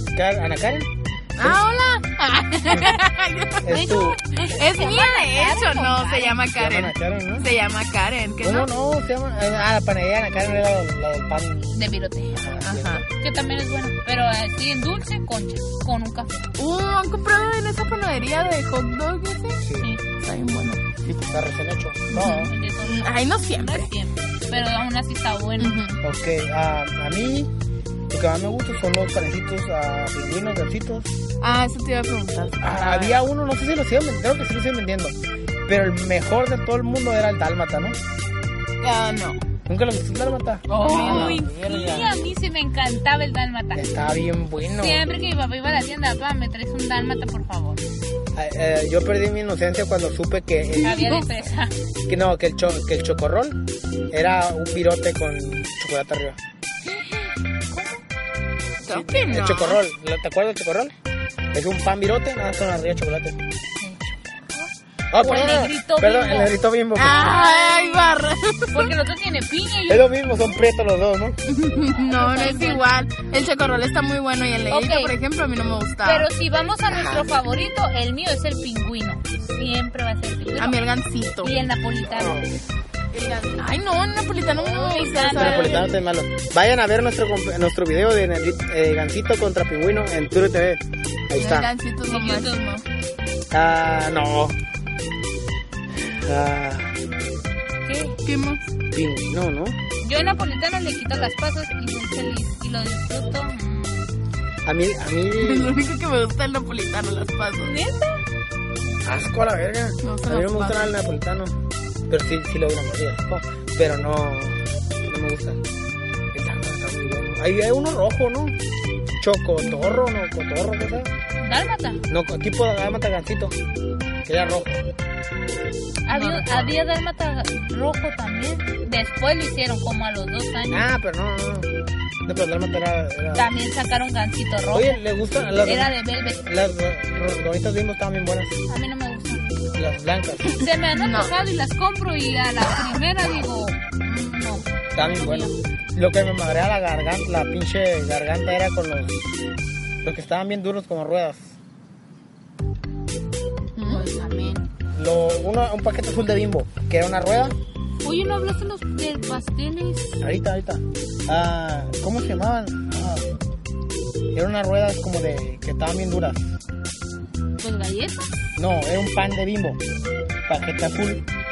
Ka- ¿Ana Karen? Ah, hola. Es tu. es mía, de hecho. No, se llama se llama Ana Karen. Karen, ¿no? Se llama Karen, ¿qué No, no? no, se llama. Ah, la panadería Ana Karen era la, la del pan. de virote. Ah, sí. Ajá. Que también es bueno. Pero así en dulce, concha. Con un café. Uh, han comprado en esa panadería de hot dog, ¿sí? Sí, pues, Sí. Está bien bueno. está recién hecho. No. De todo. Ay, No no Ah, siempre. es tiempo. Pero aún así está bueno. Ujú. Ok, ah, a mí lo que más me gusta son los panecitos a pingüinos, gansitos. Ah, eso te iba a preguntar. Ah, había uno, no sé si lo siguen vendiendo, creo que sí lo siguen vendiendo. Pero el mejor de todo el mundo era el dálmata, ¿no? Ah, no. ¿Nunca lo viste el dálmata? Oh, Ah, Uy, sí, a mí sí me encantaba el dálmata. Estaba bien bueno. Siempre que mi papá iba a la tienda, papá, me traes un dálmata, por favor. Ah, eh, yo perdí mi inocencia cuando supe que el, Había de fresa. que, no, que el, cho- que el chocorrol era un virote con chocolate arriba. Creo que El no. chocorrol, ¿lo- ¿te acuerdas del chocorrol? Es un pan virote, nada más con arriba chocolate. Ah, O el perdón, negrito perdón, bimbo. Ah. el negrito bimbo. Ay, barra. Porque el otro tiene piña y Es lo mismo, son prietos los dos, ¿no? No, no es igual. El chocorrol está muy bueno y el negrito, Ok. por ejemplo, a mí no me gustaba. Pero si vamos a nuestro favorito, el mío es el pingüino. Siempre va a ser el pingüino. a mí el gancito. Y el napolitano. El gan- Ay, no, el napolitano no me gusta. El El napolitano está malo. Vayan a ver nuestro, comp- nuestro video de Neri- eh, Gancito contra Pingüino en Twitter TV. Ahí El está. gancito es lo Sí, YouTube. máximo. Ah, no. Ah, ¿Qué? ¿Qué más? Pingüino, ¿no? Yo el napolitano le quito las pasas y soy feliz. Y lo disfruto. A mí, a Lo mí, único que me gusta es el napolitano, las pasas. ¿Neta? asco a la verga. No, a mí no me no gusta pasa. nada el napolitano. Pero sí, sí lo doy una mordida. Oh, Pero no, no me gusta. El taco está muy bueno. Ahí hay uno rojo, ¿no? Chocotorro, ¿no? Cotorro, ¿qué tal? Dálmata. No, co- tipo de gancito. que era rojo. Había, no, no. había dálmata rojo también. Después lo hicieron como a los dos años. Ah, pero no, no, no. No, pero el dálmata era- era... También sacaron gancito rojo. Oye, ¿le gustan las, Era de velvet. las ro- gorritas bimbo? Estaban bien buenas, A mí no me gustó. las blancas. Se me han No. antojado y las compro y a la primera digo, mm, no. Estaban bien buenas. Lo que me madrea la garganta, la pinche garganta era con los... Los que estaban bien duros como ruedas. Mm. Pues también. Lo, una- un paquete azul de bimbo, que era una rueda. Oye, ¿no hablaste de los de pasteles? Ahorita, ahorita. Ah, ¿Cómo se llamaban? Ah, era unas ruedas como de... que estaban bien duras. Pues galletas. No, era un pan de bimbo. Paquete azul.